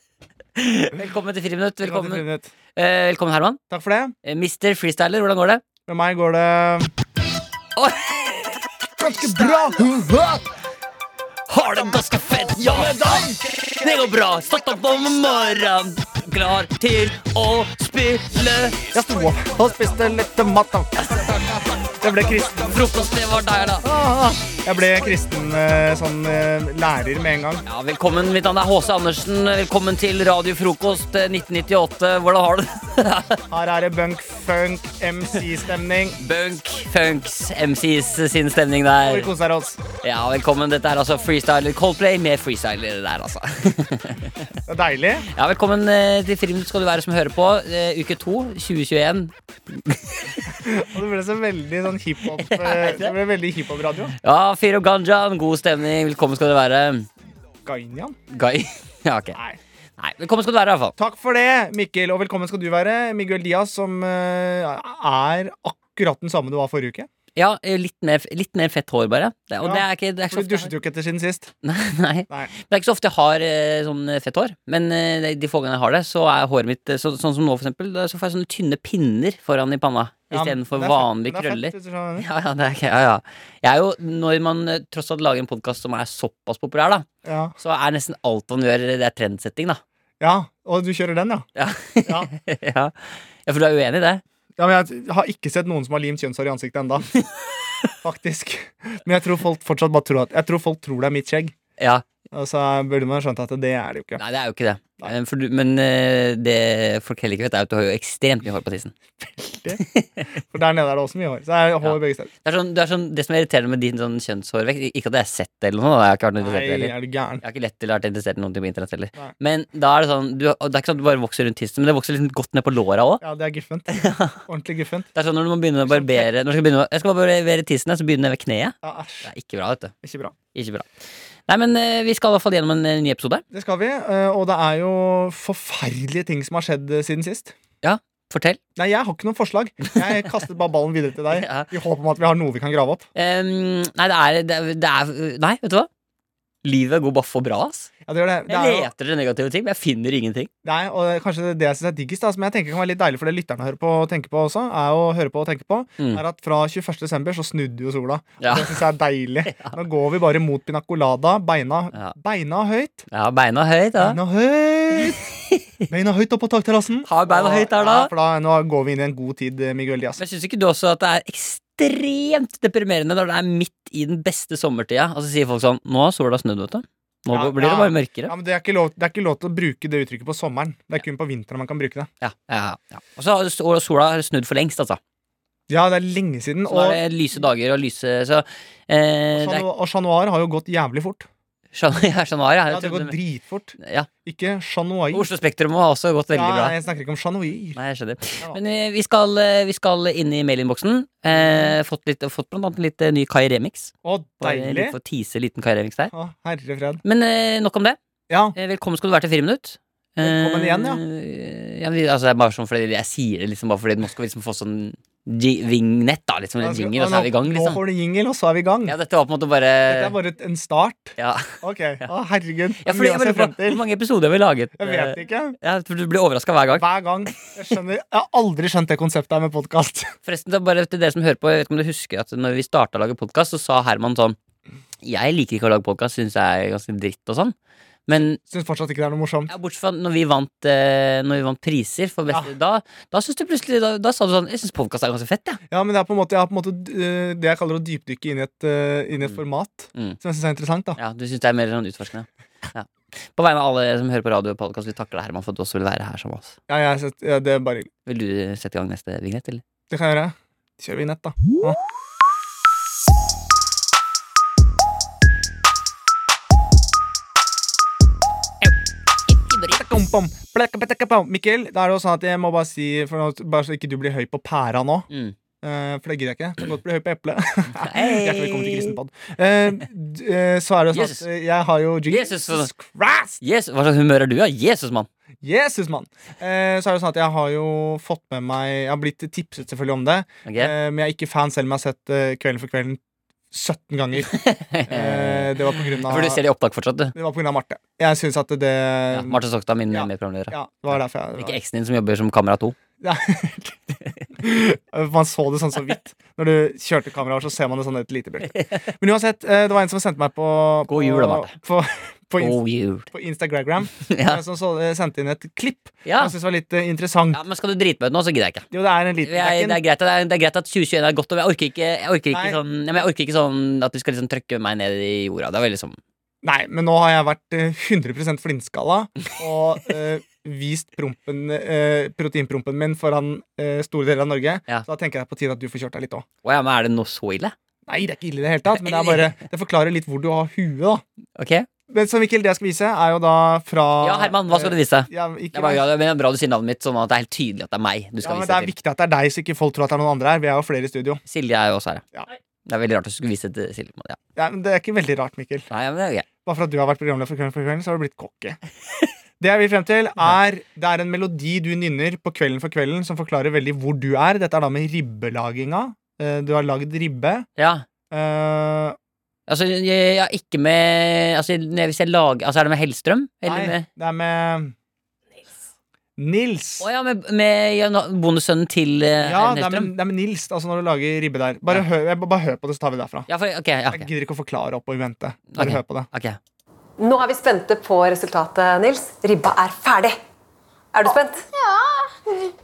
Velkommen til friminutt. Velkommen, Eh, velkommen Herman. Takk for det. Eh, Mr. Freestyler, hvordan går det? Med meg går det Oi, ganske bra. Hurra! har det ganske fett, ja. Det går bra. Stått opp om morgenen. Klar til å spille Jeg sto opp og spiste litt mat. Jeg ble kristen. Frokost, det var der, da. Jeg ble kristen eh, sånn eh, lærer med en gang. Ja, velkommen, mitt navn er H.C. Andersen. Velkommen til Radio Frokost eh, 1998. Hvordan har du det? Her er det bunk, funk, MC-stemning. Bunk, funks, MCs sin stemning Og der. vi koser oss. Ja, velkommen. Dette er altså freestyler Coldplay med freestyler der, altså. Det er deilig. Ja, velkommen eh, til Friminutt skal du være som hører på. Eh, Uke to, 2021. Og det ble så veldig sånn hiphop eh, Det ble veldig hiphop-radio. Ja, Fyr og ganjaen, god stemning. Velkommen skal du være. Ganyan? Guy. Ja, ok. Nei. Nei, velkommen skal du være, i hvert fall. Takk for det, Mikkel, og velkommen skal du være. Miguel Diaz, som eh, er akkurat den samme du var forrige uke. Ja, eh, litt mer, litt mer fett hår, bare. Det, og Ja, det er ikke, det er ikke så For ofte du jeg dusjet jo ikke etter siden sist. har- Nei. Nei. Det er ikke så ofte jeg har eh, sånn eh, fett hår, men eh, de- de få gangene jeg har det, så er håret mitt eh, så, sånn som nå, for eksempel. da- Så får jeg sånne tynne pinner foran i panna Ja, istedenfor det er fett, vanlige det er fett, krøller. hvis du skjønner. Ja, ja, det er ikke, ja, ja. Jeg er jo, når man eh, tross alt lager en podkast som er såpass populær, da, Ja. så er nesten alt man gjør, det er trendsetting, da. ja, og du kjører den, ja. Ja. Ja. ja. ja, for du er uenig i det? Ja, men Jeg har ikke sett noen som har limt kjønnshår i ansiktet enda Faktisk. Men jeg tror folk fortsatt bare tror at Jeg tror folk tror det er mitt skjegg. Ja. Og så burde man skjønt at det er det jo ikke. Nei, det er jo ikke det. Nei. Eh, For du, men eh, det folk heller ikke vet, er at du har jo ekstremt mye hår på tissen. For der nede er det også mye hår. Så er det hår begge steder. Det er sånn, det, er sånn, det som er irriterende med din sånn kjønnshårvekst Ikke at jeg har sett det eller noe, da. jeg har ikke vært noe interessert i det Nei, heller. er du gæren. Jeg har ikke lett til å vært interessert i noen ting på internett heller. Nei. Men da er det sånn du, og Det er ikke sånn at du bare vokser rundt tissen, men det vokser liksom godt ned på låra òg. Ja, det er guffent. Ordentlig guffent. Det er sånn når du må begynne å barbere Når du skal begynne å, Jeg skal bare barbere tissen, så begynner jeg ved kneet. Ja, æsj. Det er ikke bra, vet du. Ikke bra. Ikke bra. Nei, men eh, vi skal i hvert fall gjennom en eh, ny episode. Det skal vi, eh, og det er jo forferdelige ting som har skjedd eh, siden sist. Fortell. Nei, jeg har ikke noen forslag. Jeg kastet bare ballen videre til deg Ja. i håp om at vi har noe vi kan grave opp. Em, Ehm, nei, det er, det, er, det er Nei, vet du hva? Livet går bare for bra, ass. Ja, det gjør det. Det Jeg er jo, leter etter negative ting, men jeg finner ingenting. nei, og kanskje det er det jeg syns er diggest, da, som jeg tenker kan være litt deilig for det lytterne hører på og tenker på også, er å høre på og tenke på, Mm. er at fra 21. desember så snudde jo sola. Ja. Det syns jeg er deilig. Nå går vi bare mot pina colada. Beina, Ja. beina høyt. Ja, beina høyt, da. Beina høyt Beina høyt opp på takterrassen. Har beina Og- høyt der, Ja, da. for da nå går vi inn i en god tid, eh, Miguel Diaz. Men syns ikke du også at det er ekstremt deprimerende når det er midt i den beste sommertida, og så sier folk sånn Nå har sola snudd, vet du. Nå Ja, blir det ja. bare mørkere. Ja, men det er, ikke lov, det er ikke lov til å bruke det uttrykket på sommeren. Det er kun på vinteren man kan bruke det. Ja, ja, ja. Og så har sol- sola har snudd for lengst, altså. Ja, det er lenge siden. Så nå Og, er det lyse dager og lyse Så eh, Chat det er Noir- og sånn- Chat Noir har jo gått jævlig fort. Chat- ja, Chat Noir, ja. Ja, Jeg det trodde går du- dritfort. ja. Ikke Chat Noir. Oslo Spektrum har også gått veldig Ja, bra. jeg snakker ikke om Chat Noir. Nei, jeg skjønner. Ja. Men eh, vi skal, eh, vi skal inn i mailinnboksen. Eh, fått, litt- fått blant annet litt eh, ny Kai Remix. Å, Bare deilig. litt for å tease liten Kai Remix der. Å, herre fred. Men eh, nok om det. Ja, Eh, Velkommen skal du være til Friminutt. Eh, Velkommen igjen, ja. eh, ja, vi- altså, det er bare sånn fordi jeg sier det liksom bare fordi nå skal vi liksom få sånn ji- vignett, da. Liksom en jingle, og så er vi i gang, Nå liksom. får du jingle, og så er vi i gang. Ja, dette var på en måte Dette er bare bare et- en start. Ja, Ok, å herregud. Det ja er fordi mye jeg å se lurer frem på hvor til. mange episoder har vi laget. Jeg vet ikke. Eh, Ja, for du blir overraska hver gang. Hver gang. Jeg skjønner Jeg har aldri skjønt det konseptet her med podkast. Forresten, det er bare til dere som hører på, jeg vet ikke om du husker at når vi starta å lage podkast, så sa Herman sånn Jeg liker ikke å lage podkast, syns jeg er ganske dritt og sånn. Men Syns fortsatt ikke det er noe morsomt. Ja, bortsett fra når vi vant, eh, når vi vant priser for beste Da, da syns du plutselig Da, da sa du sånn Jeg syns podkast er ganske fett, jeg. Ja, men det er på en måte, jeg har på en månte, øh, det jeg kaller å dypdykke inn i et, øh, inn i et Mm. format. Mm. Som jeg syns er interessant. da Ja. du syns det er mer sånn utforskende. Ja. På vegne av alle som hører på radio og podkast, vi takker deg, Herman, for at du også vil være her sammen med oss. ja, jeg, synes- ja, Det er bare Vil du sette i gang neste vignett, eller? Det kan jeg gjøre. Kjører vi nett, da. Ikke Ja. Britt. Bom, bom, blekka, blekka, bom. Mikkel, det er jo sånn at jeg må bare si for nå, Bare så ikke du blir høy på pæra nå. Mm. eh, for det gidder jeg ikke. Du kan godt bli høy på eplet. Hei. Hjertelig velkommen til Kristenpod. Eh, d- eh, så er det jo sånn Jesus. at eh, jeg har jo Jesus. altså. Jesus Christ! Jesus, hva slags humør er du, da? Jesus, mann. Jesus, mann! Eh, så er det sånn at jeg har jo fått med meg Jeg har blitt tipset selvfølgelig om det, Ok. eh, men jeg er ikke fan selv om jeg har sett eh, Kvelden for kvelden 17 ganger. Eh, det var på grunn av For du ser det i opptak fortsatt, du. det var på grunn av Marte. Jeg syns at Ja, det Marte Sokstad, min Eh, Ja. medprogramleder. Ja, det var derfor jeg Ikke eksen din som jobber som Kamera 2. Man så det sånn så vidt. Når du kjørte kameraet, så ser man det sånn et lite blikk. Men uansett, eh, det var en som sendte meg på God jul, da, Marte. på, på, Inst- God jul. på Instagram. Oh, Ja. eh, Som så, eh, sendte inn et klipp Ja. som jeg syntes var litt eh, interessant. ja, men skal du drite meg ut nå, så gidder jeg ikke. Jo, det er en liten Jeg, det, det er greit, det, er, det er greit at 2021 er godt over. Jeg orker ikke, jeg orker ikke, Nei. sånn, ja, men jeg orker ikke sånn at du skal liksom trykke meg ned i jorda. Det er veldig sånn er- Nei, men nå har jeg vært eh, 100 flintskalla og eh, vist prompen, eh, proteinprompen min foran eh, store deler av Norge. Ja. Så da tenker jeg på tide at du får kjørt deg litt òg. Å ja, men er det noe så ille? Nei, det er ikke ille i det hele tatt, men det, er bare, det forklarer litt hvor du har huet, da. Ok? Men så Mikkel, det jeg skal vise, er jo da fra eh, Ja, Herman, hva skal du vise? Ja, Det ikke er, bare, meg. ja, men det er bra du sier navnet mitt, sånn at det er helt tydelig at det er meg du ja, skal men Det vise er til. viktig at det er deg, så ikke folk tror at det er noen andre her. Vi er jo flere i studio. Silje er jo også her, Ja. Det er veldig rart at du skulle vise til Silje. men Ja. Ja, men det er ikke veldig rart, Mikkel. Nei, men det er greit. Bare for at du har vært programleder for Kvelden for kvelden, så har du blitt kokke. Det jeg vil frem til, er det er en melodi du nynner på Kvelden for kvelden som forklarer veldig hvor du er. Dette er da med ribbelaginga. Eh, Du har lagd ribbe. Ja. Eh, Altså, jeg, jeg er ikke med altså, jeg- Hvis jeg lager Altså, er det med Hellstrøm? Eller Nei, med det er med Nils. Å ja, med, med ja, na- bondesønnen til eh, Ja, det er, Hellstrøm? med, det er med Nils, altså når du lager ribbe der. Bare, Ja. hør, jeg- bare hør på det, så tar vi det derfra. Ja, for, ok, ja, Jeg ok, gidder ikke å forklare opp og i vente. Bare Ok. hør på det. ok. Nå er vi spente på resultatet, Nils. Ribba er ferdig. Er du spent? Ja.